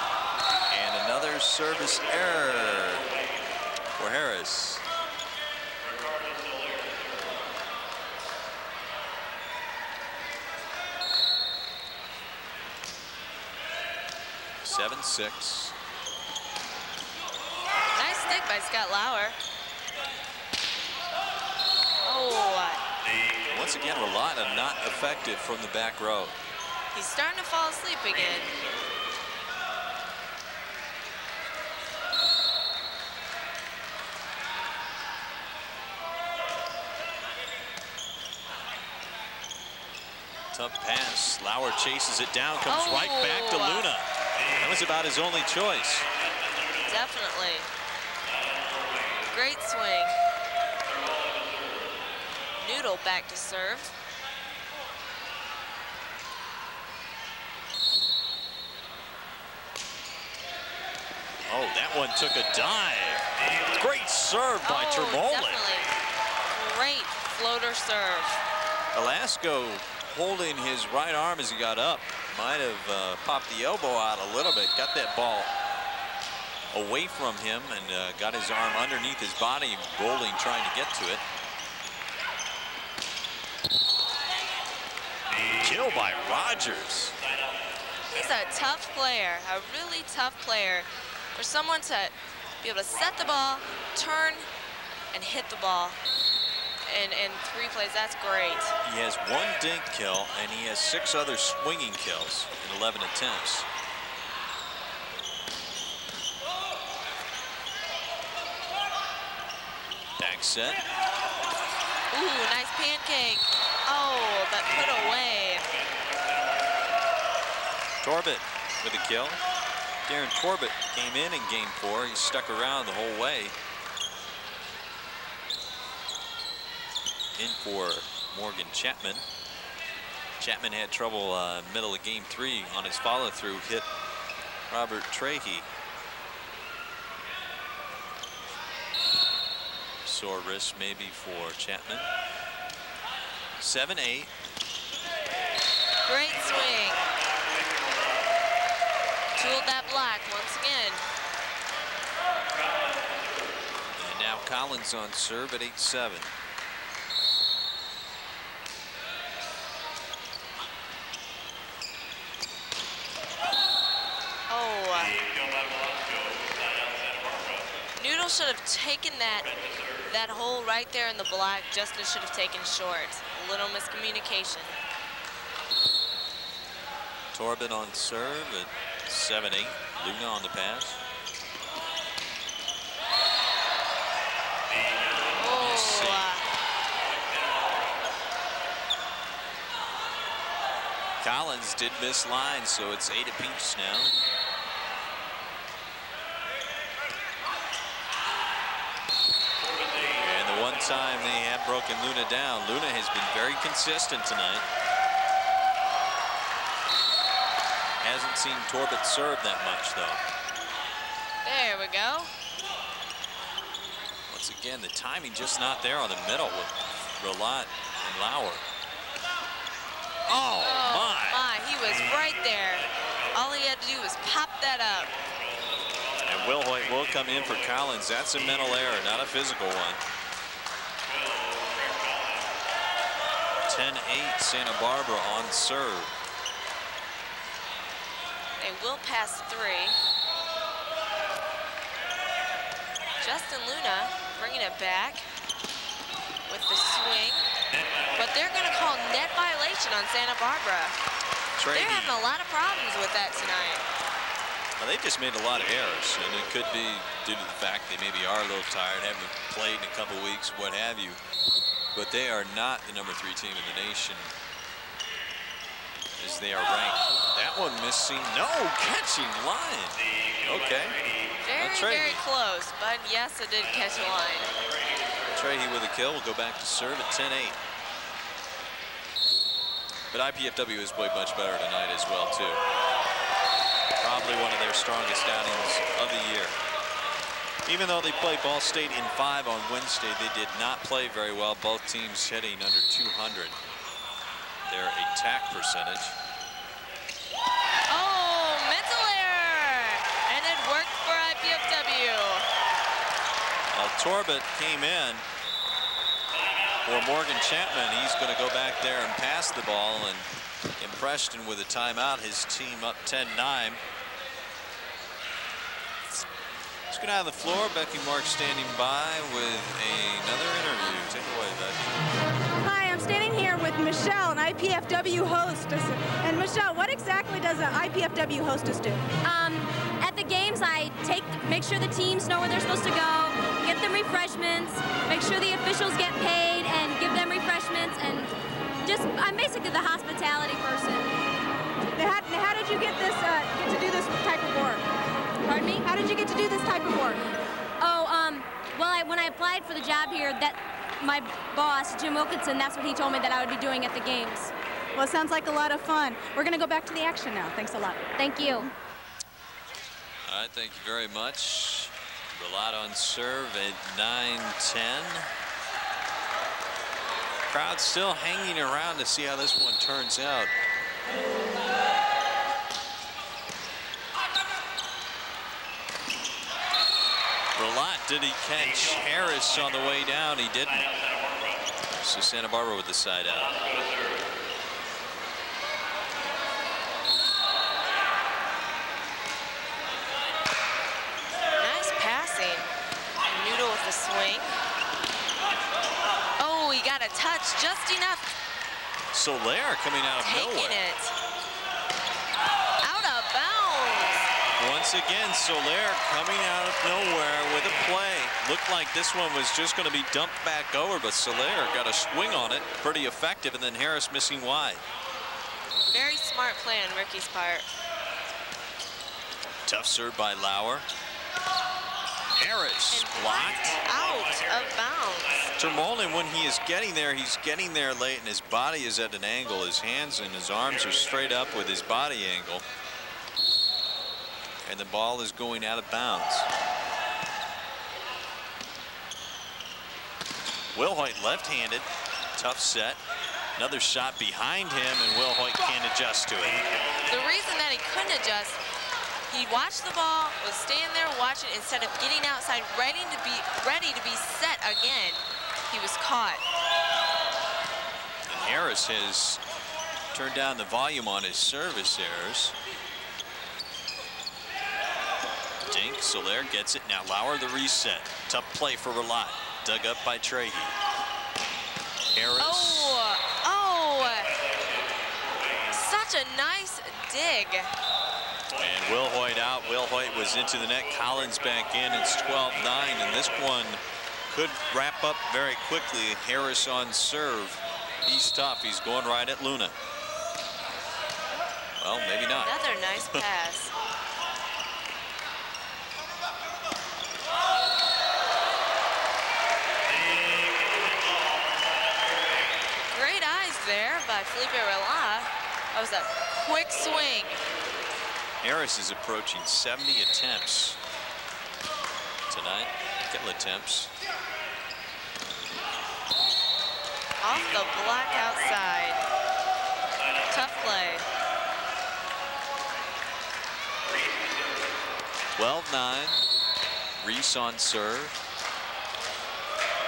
Another service error for Harris. Seven six. Nice stick by Scott Lauer. Oh, Once again, Ralat not effective from the back row. he's starting to fall asleep again. Tough pass. Lauer chases it down, comes oh, right back to Oh. Luna. That was about his only choice. Definitely. Great swing. Noodle back to serve. Oh, that one took a dive. Great serve by oh, definitely. Great floater serve. Velasco holding his right arm as he got up. Might have uh, popped the elbow out a little bit. Got that ball away from him and uh, got his arm underneath his body, bowling, trying to get to it. Kill by Rogers. He's a tough player, a really tough player. For someone to be able to set the ball, turn, and hit the ball in, in three plays, that's great. He has one dink kill and he has six other swinging kills in 11 attempts. Back set. Ooh, nice pancake. Oh, but put away. Torbett with a kill. Darren Torbett came in in game four. He stuck around the whole way. In for Morgan Chapman. Chapman had trouble uh, middle of game three on his follow through hit Robert Trahey. Sore wrist maybe for Chapman. 7-8. Great swing. Tooled that black once again. And now Collins on serve at 8-7. Should have taken that that hole right there in the block. Justin should have taken short. A little miscommunication. Torbett on serve at 7-8. Luna on the pass. Oh, uh, Collins did miss line, so it's eight apiece now. Time they have broken Luna down, Luna has been very consistent tonight. Hasn't seen Torbett serve that much, though. There we go. Once again, the timing just not there on the middle with Ralat and Lauer. Oh, Oh, my. my. He was right there. All he had to do was pop that up. And Will Hoyt will come in for Collins. That's a mental error, not a physical one. 10-8 Santa Barbara on serve. They will pass three. Justin Luna bringing it back with the swing. But they're going to call net violation on Santa Barbara. Trey, They're having a lot of problems with that tonight. well, they just made a lot of errors, and it could be due to the fact they maybe are a little tired, haven't played in a couple weeks, what have you. But they are not the number three team in the nation as they are ranked. That one missing. No, catching line. Okay. Very, very close. But yes, it did catch a line. Trahey with a kill will go back to serve at 10-8. But IPFW has played much better tonight as well, too. Probably one of their strongest outings of the year. Even though they played Ball State in five on Wednesday, they did not play very well. Both teams hitting under 200. Their attack percentage. Oh, mental error. And it worked for IPFW. Well, Torbett came in for Morgan Chapman. He's going to go back there and pass the ball. And in Preston with a timeout, his team up 10-9. Let's get out of the floor. Becky Mark standing by with another interview. Take it away, Becky. Hi, I'm standing here with Michelle, an IPFW hostess. And Michelle, what exactly does an IPFW hostess do? Um, at the games, I take, make sure the teams know where they're supposed to go, get them refreshments, make sure the officials get paid, and give them refreshments, and just I'm basically the hospitality person. Now, How, now, how did you get this, uh, get to do this type of work? Pardon me? How did you get to do this type of work? Oh, um, well, I, when I applied for the job here, that my boss, Jim Wilkinson, that's what he told me that I would be doing at the games. Well, it sounds like a lot of fun. We're going to go back to the action now. Thanks a lot. Thank you. All right, thank you very much. Ralat on serve at 9-10. Crowd still hanging around to see how this one turns out. Ralat, did he catch Harris on the way down? He didn't. So Santa Barbara with the side out. Nice passing. Noodle with the swing. Oh, he got a touch just enough. Soler coming out of Taking nowhere. it. Out of bounds. Once again, Soler coming out of nowhere with a play. Looked like this one was just going to be dumped back over, but Soler got a swing on it, pretty effective, and then Harris missing wide. Very smart play on Ricky's part. Tough serve by Lauer. Harris blocked. Out of bounds. Termolin, when he is getting there, he's getting there late, and his body is at an angle. His hands and his arms are straight up with his body angle. And the ball is going out of bounds. Will Hoyt left-handed, tough set. Another shot behind him, and Will Hoyt can't adjust to it. The reason that he couldn't adjust, he watched the ball, was standing there watching instead of getting outside, ready to be ready to be set again. He was caught. And Harris has turned down the volume on his service errors. Dink, Soler gets it. Now Lauer the reset. Tough play for Ralat. Dug up by Trahey. Harris. Oh, oh. Such a nice dig. And Will Hoyt out. Will Hoyt was into the net. Collins back in. It's 12-9. And this one could wrap up very quickly. Harris on serve. He's tough. He's going right at Luna. Well, maybe not. Another nice pass. Great there by Felipe Ralat. That was a quick swing. Harris is approaching 70 attempts tonight. Kill attempts. Off the block outside. Tough play. 12-9. Reese on serve.